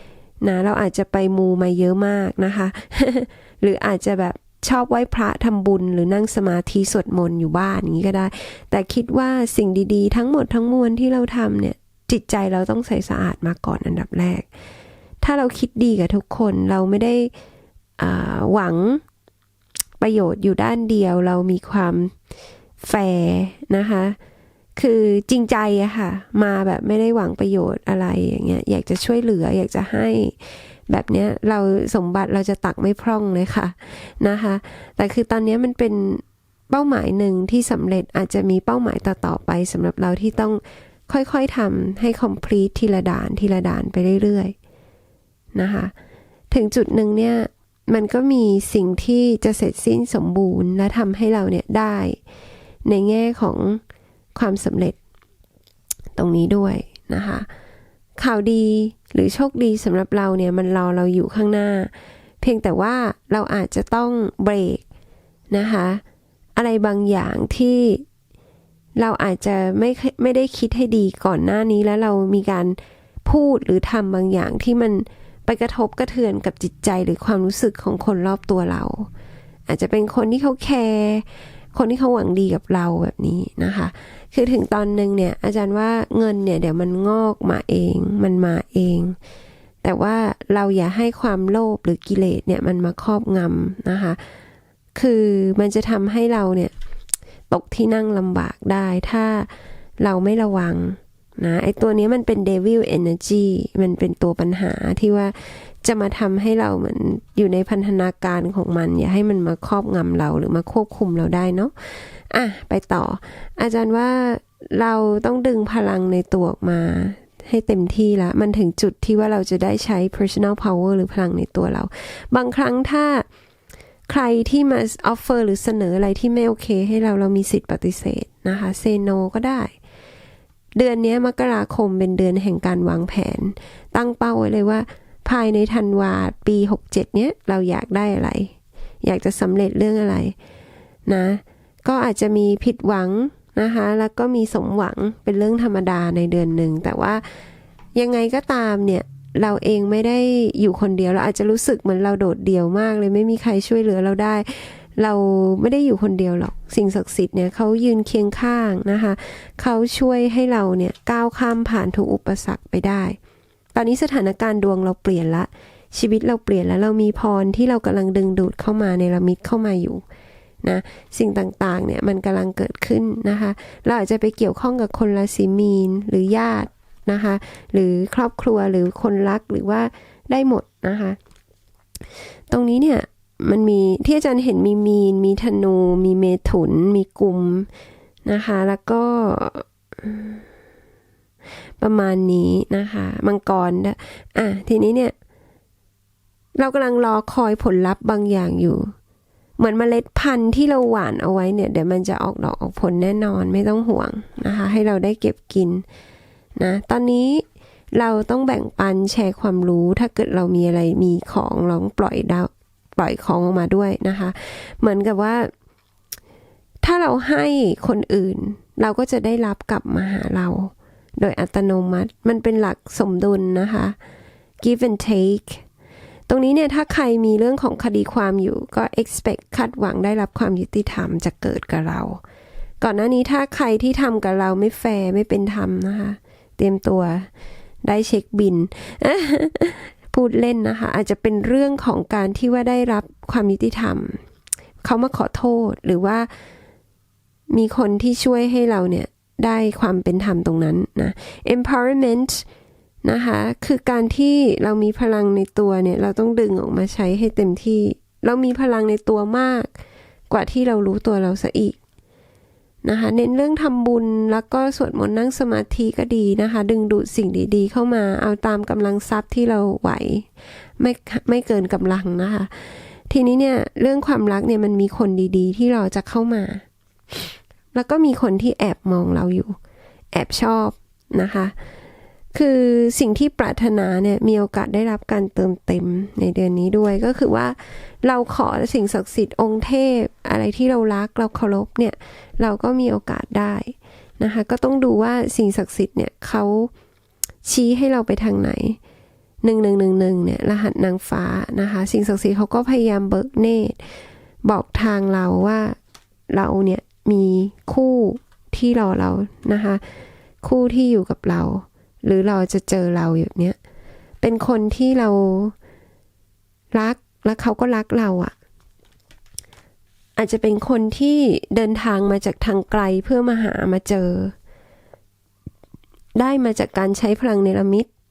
นะเราอาจจะไปมูมาเยอะมากนะคะ หรืออาจจะแบบ ชอบไหว้พระทำบุญหรือนั่งสมาธิสวดมนต์อยู่บ้านอย่างนี้ก็ได้ แต่คิดว่าสิ่งดีๆ ทั้งหมดทั้งมวลที่เราทำเนี่ย จิตใจเราต้องใส่สะอาดมาก่อนอันดับแรก ถ้าเราคิดดีกับทุกคนเราไม่ได้หวังประโยชน์อยู่ด้านเดียวเรามีความแฟร์นะคะ คือจริงใจอะค่ะ มาแบบไม่ได้หวังประโยชน์อะไรอย่างเงี้ยอยากจะช่วยเหลืออยากจะให้ แบบเนี้ยเราสมบัติเราจะตักไม่พร่องเลยค่ะนะคะ แต่คือตอนนี้มันเป็นเป้าหมายหนึ่งที่สำเร็จอาจจะมีเป้าหมายต่อๆไปสำหรับเราที่ต้องค่อยๆทำให้ complete ทีละด่านทีละด่านไปเรื่อยๆนะคะ ถึงจุดหนึ่งเนี่ยมันก็มีสิ่งที่จะเสร็จสิ้นสมบูรณ์ และทำให้เราเนี่ยได้ ในแง่ของความสำเร็จตรงนี้ด้วยนะคะ ข่าวดีหรือโชคดีสำหรับเราเนี่ยมันรอเราอยู่ข้างหน้า เพียงแต่ว่าเราอาจจะต้องเบรกนะคะ อะไรบางอย่างที่เราอาจจะไม่ไม่ได้คิดให้ดีก่อนหน้านี้แล้วเรามีการพูดหรือทำบางอย่างที่มันไปกระทบกระเทือนกับจิตใจหรือความรู้สึกของคนรอบตัวเรา อาจจะเป็นคนที่เขาแคร์ คนที่เขาหวังดีกับเราแบบนี้นะคะ คือถึงตอนหนึ่งเนี่ย อาจารย์ว่าเงินเนี่ยเดี๋ยวมันงอกมาเอง มันมาเอง แต่ว่าเราอย่าให้ความโลภหรือกิเลสเนี่ยมันมาครอบงำนะคะ คือมันจะทำให้เราเนี่ยตกที่นั่งลำบากได้ถ้าเราไม่ระวังนะไอตัวนี้มันเป็น devil energy มันเป็นตัวปัญหาที่ว่า จะมาทำให้เราเหมือนอยู่ในพันธนาการของมัน อย่าให้มันมาครอบงำเราหรือมาควบคุมเราได้เนาะอะไปต่อ อาจารย์ว่าเราต้องดึงพลังในตัวออกมาให้เต็มที่ละ มันถึงจุดที่ว่าเราจะได้ใช้ personal power หรือพลังในตัวเรา บางครั้งถ้าใครที่มา offer หรือเสนออะไรที่ไม่โอเค ให้เราเรามีสิทธิ์ปฏิเสธนะคะเซโนก็ได้ เดือนนี้มกราคมเป็นเดือนแห่งการวางแผน ตั้งเป้าไว้เลยว่า ภายในธันวาปี 67 เนี้ยเราอยากได้อะไร อยากจะสำเร็จเรื่องอะไรนะ ก็อาจจะมีผิดหวังนะคะ แล้วก็มีสมหวังเป็นเรื่องธรรมดาในเดือนหนึ่ง แต่ว่ายังไงก็ตามเนี่ยเราเองไม่ได้อยู่คนเดียว เราอาจจะรู้สึกเหมือนเราโดดเดี่ยวมากเลยไม่มีใครช่วยเหลือเราได้ เราไม่ได้อยู่คนเดียวหรอก สิ่งศักดิ์สิทธิ์เนี่ยเขายืนเคียงข้างนะคะเขาช่วยให้เราเนี่ยก้าวข้ามผ่านทุกอุปสรรคไปได้ อนนี้สถานการณ์ดวงเราเปลี่ยนละ ชีวิตเราเปลี่ยนแล้วเรามีพรที่เรากำลังดึงดูดเข้ามาในระมิดเข้ามาอยู่นะสิ่งต่างๆเนี่ยมันกำลังเกิดขึ้นนะคะ เราอาจจะไปเกี่ยวข้องกับคนราศีมีนหรือญาตินะคะ หรือครอบครัวหรือคนรักหรือว่าได้หมดนะคะ ตรงนี้เนี่ยมันมีที่อาจารย์เห็นมีมีน มีธนู มีเมถุน มีกลุ่มนะคะ แล้วก็ ประมาณนี้นะคะ มังกรนะอะทีนี้เนี่ย เรากำลังรอคอยผลลัพธ์บางอย่างอยู่ เหมือนเมล็ดพันธุ์ที่เราหว่านเอาไว้เนี่ย เดี๋ยวมันจะออกดอกออกผลแน่นอนไม่ต้องห่วงนะคะ ให้เราได้เก็บกินนะตอนนี้เราต้องแบ่งปันแชร์ความรู้ถ้าเกิดเรามีอะไรมีของลองปล่อยดาวปล่อยของออกมาด้วยนะคะ เหมือนกับว่า ถ้าเราให้คนอื่น เราก็จะได้รับกลับมาหาเรา โดยอัตโนมัติ มันเป็นหลักสมดุลนะคะ give and take ตรงนี้เนี่ยถ้าใครมีเรื่องของคดีความอยู่ก็ expect คาดหวังได้รับความยุติธรรมจะเกิดกับเรา ก่อนหน้านี้ถ้าใครที่ทำกับเราไม่แฟร์ไม่เป็นธรรมนะคะ เตรียมตัวได้เช็คบิน พูดเล่นนะคะ อาจจะเป็นเรื่องของการที่ว่าได้รับความยุติธรรม เขามาขอโทษหรือว่ามีคนที่ช่วยให้เราเนี่ย ได้ความเป็นธรรมตรงนั้นนะ empowerment นะคะคือการที่เรามีพลังในตัวเนี่ยเราต้องดึงออกมาใช้ให้เต็มที่ เรามีพลังในตัวมาก กว่าที่เรารู้ตัวเราซะอีกนะคะเน้นเรื่องทำบุญแล้วก็สวดมนต์นั่งสมาธิก็ดีนะคะ ดึงดูดสิ่งดีๆ เข้ามาเอาตามกำลังทรัพย์ที่เราไหวไม่ไม่เกินกำลังนะคะ ทีนี้เนี่ยเรื่องความรักเนี่ยมันมีคนดีๆ ที่เราจะเข้ามา แล้วก็มีคนที่แอบมองเราอยู่ แอบชอบนะคะ คือสิ่งที่ปรารถนาเนี่ยมีโอกาสได้รับการเติมเต็มในเดือนนี้ด้วยก็คือว่าเราขอสิ่งศักดิ์สิทธิ์องค์เทพ อะไรที่เรารักเราเคารพเนี่ย เราก็มีโอกาสได้นะคะ ก็ต้องดูว่าสิ่งศักดิ์สิทธิ์เนี่ยเขาชี้ให้เราไปทางไหนหนึ่งหนึ่งหนึ่งหนึ่งเนี่ยรหัสนางฟ้านะคะ สิ่งศักดิ์สิทธิ์เขาก็พยายามเบิกเนตรบอกทางเราว่าเราเนี่ย มีคู่ที่รอเรานะคะ คู่ที่อยู่กับเรา หรือเราจะเจอเราแบบเนี้ยเป็นคนที่เรารักและเขาก็รักเราอะอาจจะเป็นคนที่เดินทางมาจากทางไกลเพื่อมาหามาเจอ ได้มาจากการใช้พลังเนรมิต